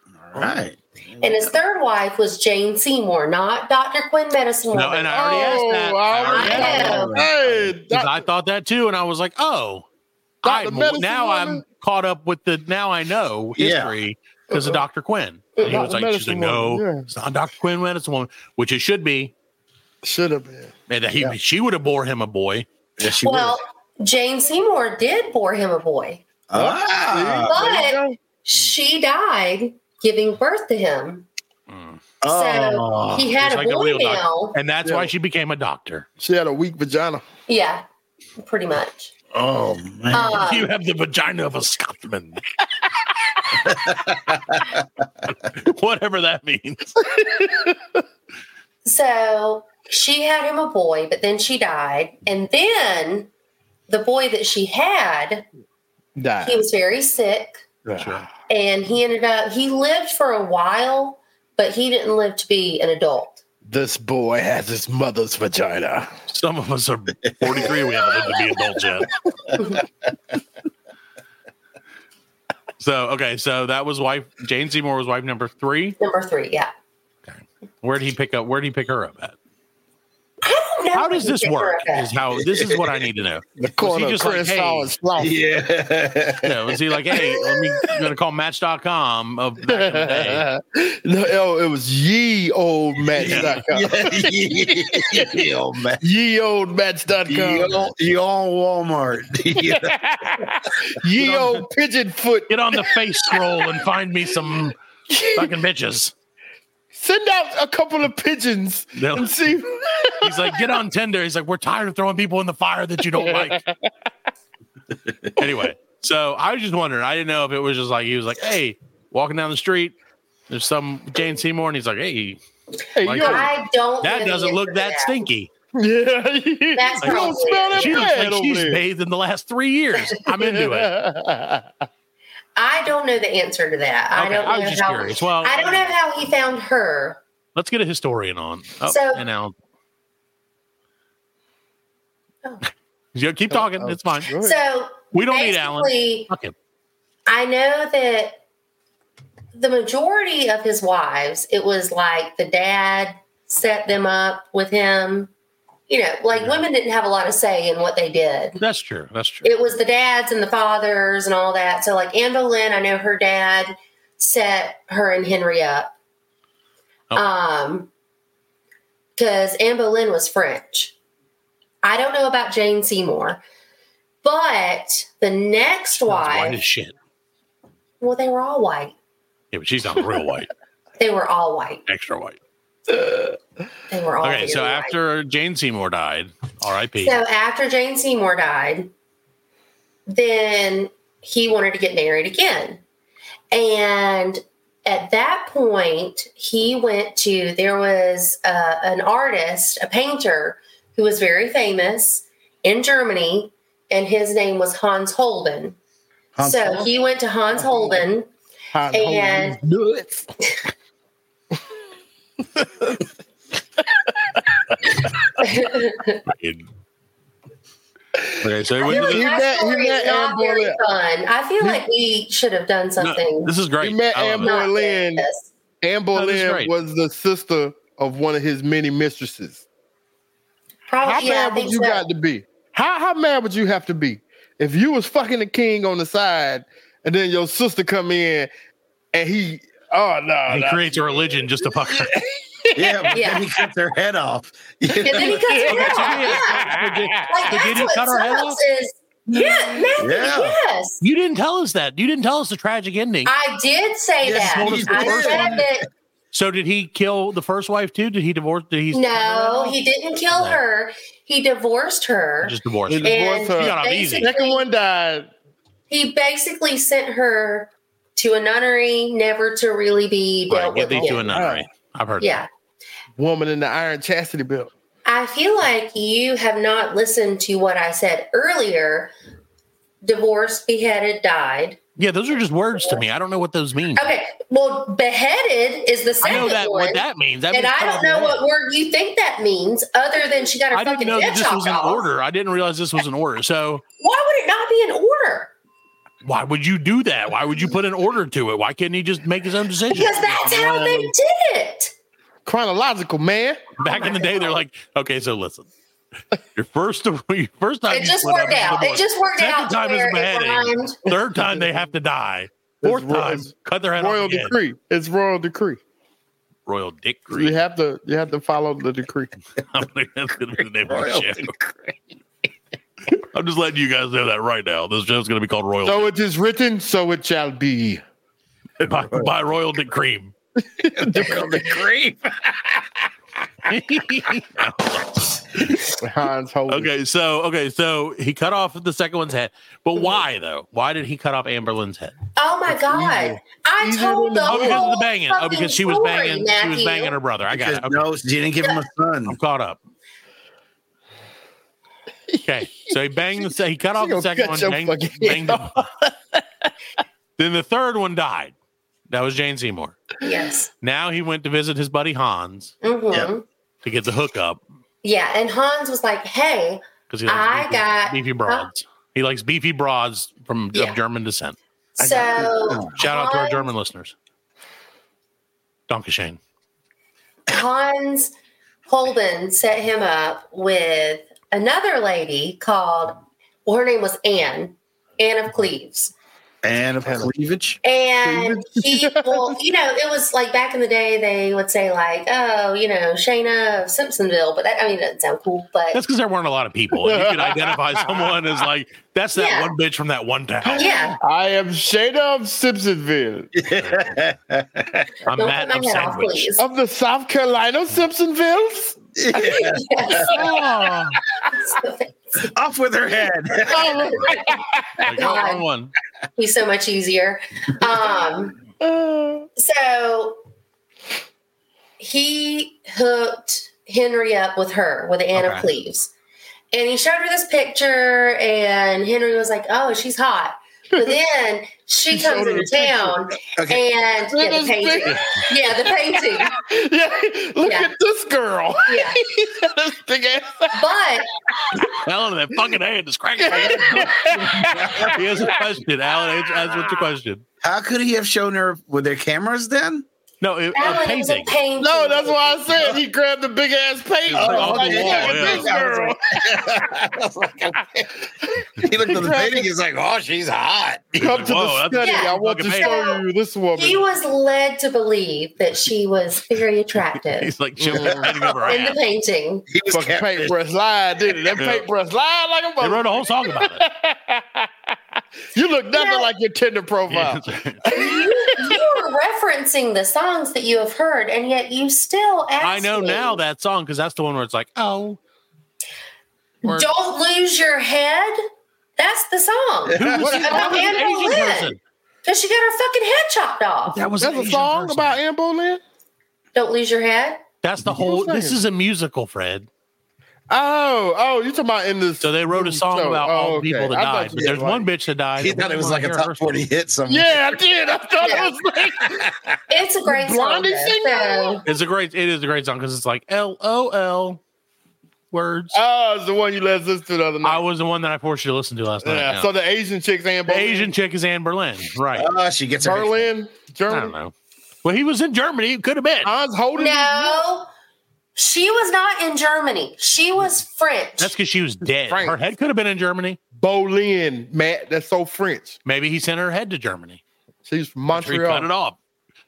All right. And his third wife was Jane Seymour, not Dr. Quinn Medicine. No, Woman. and I already asked that. Oh, I I already I asked that. know. Hey, Because doc- I thought that too, and I was like, oh, Dr. I'm- Medicine now I'm Woman? caught up with the now I know Yeah. history because of Dr. Quinn. And he Dr. was like, she's like, Uh, Medicine no, Woman, yeah. it's not Dr. Quinn medicine woman, which it should be. should have been. And he, Yeah. she would have bore him a boy. Yes, she Well, Jane Seymour did bore him a boy, will. Ah. but she died giving birth to him. So Oh. he had It's a like a boy real doctor. now. And that's Yeah. why she became a doctor. She had a weak vagina. Yeah, pretty much. Oh, man. you Uh. Um, have the vagina of a Scotsman. Whatever that means. so she had him a boy, but then she died. And then the boy that she had, Died. he was very sick. Sure. and he ended up he lived for a while but he didn't live to be an adult This boy has his mother's vagina. Some of us are 43. We haven't lived to be adults yet. so, okay. So that was wife. Jane Seymour was wife number three. number three yeah Where'd he pick up? Where'd he pick her up at? I don't know How what does he this did for work? a guy. Is how this is what I need to know. The corner of just like, Chris hey? Saul is sloth. yeah. You know, is he like, hey, let me, I'm going to call Match.com of back in the day. no, oh, it was ye old match.com. yeah. Oh, man. Ye old match.com. You all, you all Walmart. yeah. Ye old pigeon foot. Get on the face scroll and find me some fucking bitches. Send out a couple of pigeons They'll- and see. He's like, get on Tinder. He's like, we're tired of throwing people in the fire that you don't like. anyway, so I was just wondering. I didn't know if it was just like he was like, hey, walking down the street, there's some Jane Seymour, and he's like, hey, Hey, Like yo, i don't know that the doesn't look answer to that stinky. yeah, you That's don't smell that She looks bad like over she's there. bathed in the last three years. I'm into it. i don't know the answer to that i Okay, don't know I was just how curious. Well- i don't know how he found her Let's get a historian on. Oh, So- and now. Oh. Yeah, keep talking. It's fine. Go ahead. so We don't need Alan. Basically, Fuck him. I know that the majority of his wives, it was like the dad set them up with him. You know, like women didn't have a lot of say in what they did. That's true. That's true. It was the dads and the fathers and all that. So, like Anne Boleyn, I know her dad set her and Henry up. Oh. Um, because Anne Boleyn was French. I don't know about Jane Seymour, but the next White wife, as shit. well, they were all white. Yeah, but she's not real white. They were all white. Extra white. They were all Okay, so very white. after Jane Seymour died, R.I.P. so after Jane Seymour died, then he wanted to get married again, and at that point he went to there was uh, an artist, a painter who was very famous in Germany, and his name was Hans Holbein. Hans Oh, so Holbein? he went to Hans Holbein. Hot And- nuts. okay, so they I went feel to like the, You my met- you story is met not Anne very Boleyn. fun. I feel like we should have done no, something. this is great. You met I love Anne it. not like Boleyn. this. Anne that's Boleyn right. was the sister of one of his many mistresses. Probably, How Oh, yeah, I mad think would you so. got to be? How how mad would you have to be if you was fucking the king on the side and then your sister come in and he oh no, He no. creates a religion just to fuck her. Yeah, but Yeah. then he cut their head off. And then he cuts her head off. Yeah. Like, So that's did he what cut her head sucks off? Is, yeah, Matthew, Yeah. yes. You didn't tell us that. You didn't tell us the tragic ending. I did say Yes, that. he I did. said that so did he kill the first wife too? Did he divorce? Did he? no, he didn't kill No. her. He divorced her. just divorced. He her. And divorced her. He got off easy. Second basically, one died. he basically sent her to a nunnery, never to really be Right, dealt get with. these to a again. nunnery. I've heard. Yeah. Woman in the iron chastity belt. I feel like you have not listened to what I said earlier. Divorced, beheaded, died. that. yeah. Those are just words to me. I don't know what those mean. Okay, well, beheaded is the I second know that one, what that means. That and means I cut off don't your know head. what word you think that means, other than she got her I fucking didn't know head that this chopped was an off. order. I didn't realize this was an order. So Why would it not be an order? why would you do that? Why would you put an order to it? Why couldn't he just make his own decision? Because that's how they did it. Chronological man. Back in the day, they're like, okay, so listen. Your first, your first time It you just split up worked is out. It divorce. just worked Second out. to time is where it beheading. rhymed. Third time they have to die. Fourth It's ro- time, it's cut their head Royal off again. decree. It's royal decree. Royal decree. You have to you have to follow the decree. I'm gonna- that's gonna be the name of our Royal show. I'm just letting you guys know that right now. This show's gonna be called Royal So it is written, so it shall be. by, by Royal Dick Cream. Hans Holden. okay, so okay, so he cut off the second one's head, but Mm-hmm. why though? Why did he cut off Amberlynn's head? Oh my god! I Easier told than- the Oh, because of whole the banging. Oh, fucking because she was story, banging. She was Matthew. banging her brother. I got it. Okay. No, she didn't give him a son. I'm caught up. Okay, so he banged the se- he cut off the gonna second cut one. your Banged, fucking head banged the- then the third one died. That was Jane Seymour. Yes. Now he went to visit his buddy Hans Mhm. Yeah. to get the hookup Yeah, and Hans was like, "Hey, because he I likes beefy, got- beefy broads. He likes beefy broads from of Yeah. German descent. so Shout out to our Hans- German listeners. Donkashane. Hans Holden set him up with another lady called. Well, her name was Anne, Anne of Cleves, And of cleavage. and he. Well, you know, it was like back in the day they would say like, "Oh, you know, Shayna of Simpsonville," but that I mean, it doesn't sound cool, but That's because there weren't a lot of people. You could identify someone as like, that's that Yeah. one bitch from that one town. yeah, I am Shada of Simpsonville. I'm don't Matt cut of my head off, Sandwich. please. Of the South Carolina Simpsonvilles? Yes. Oh, Off with her head. like, oh, God. wrong one. He's so much easier. Um, Uh, so he hooked Henry up with her, with Anna Okay. Cleves. And he showed her this picture, and Henry was like, Oh, she's hot. But then she comes showed her into town Okay. and It yeah, is the painting. big. Yeah, the painting. yeah, look Yeah. at this girl. Yeah. This big ass- But Alan, that fucking hand is cracking. he has a question. Alan, answer- that's what's the question? How could he have shown her? Were there cameras then? No, it, a Alan, it was a painting. painting. No, that's why I said he grabbed the big ass paint. Oh, I was on like, the look wall, at yeah. this girl. He looked at the painting. He's like, "Oh, she's hot." Come to Whoa, the that's- study. Yeah. I want to Look at show that. you this woman. He was led to believe that she was very attractive He's like showing the painting of her in the ass. painting. He was Fucking catfish. paintbrush lied, did it? That Yeah. paintbrush lied like a They mother. wrote a whole song about it. you look nothing Yeah. like your Tinder Yeah, profile. that's right. You were referencing the songs that you have heard, and yet you still ask I know me, now that song because that's the one where it's like, oh, Don't lose your head. That's the song. who was What- that? about was an Anne Asian Boleyn? person. Because she got her fucking head chopped off. That was an That's a Asian song person. about Anne Boleyn. Don't lose your head. That's the whole. This is a musical, Fred. Oh, oh, you talking about in this? So they wrote a song So, about oh, all the okay. people that I thought died, you but did there's like- one bitch that died. He thought it was like a top forty hit. Somewhere. yeah, I did. I thought it was like It's a great song. Blondie though, sing So, It's a great. It is a great song because it's like L O L words. oh, it's the one you let us to the other I night. was the one that I forced you to listen to last night. yeah. yeah. So the Asian chicks, Anne the Boleyn, Asian chick is Anne Berlin, right? Oh, she gets her. Berlin, I don't Germany. know. Well, he was in Germany. It could have been. Hans holding. no, she was not in Germany. She was French. That's because she was dead. France. Her head could have been in Germany. Boleyn, Matt. That's so French. Maybe he sent her head to Germany. She's from So he cut it Montreal. off.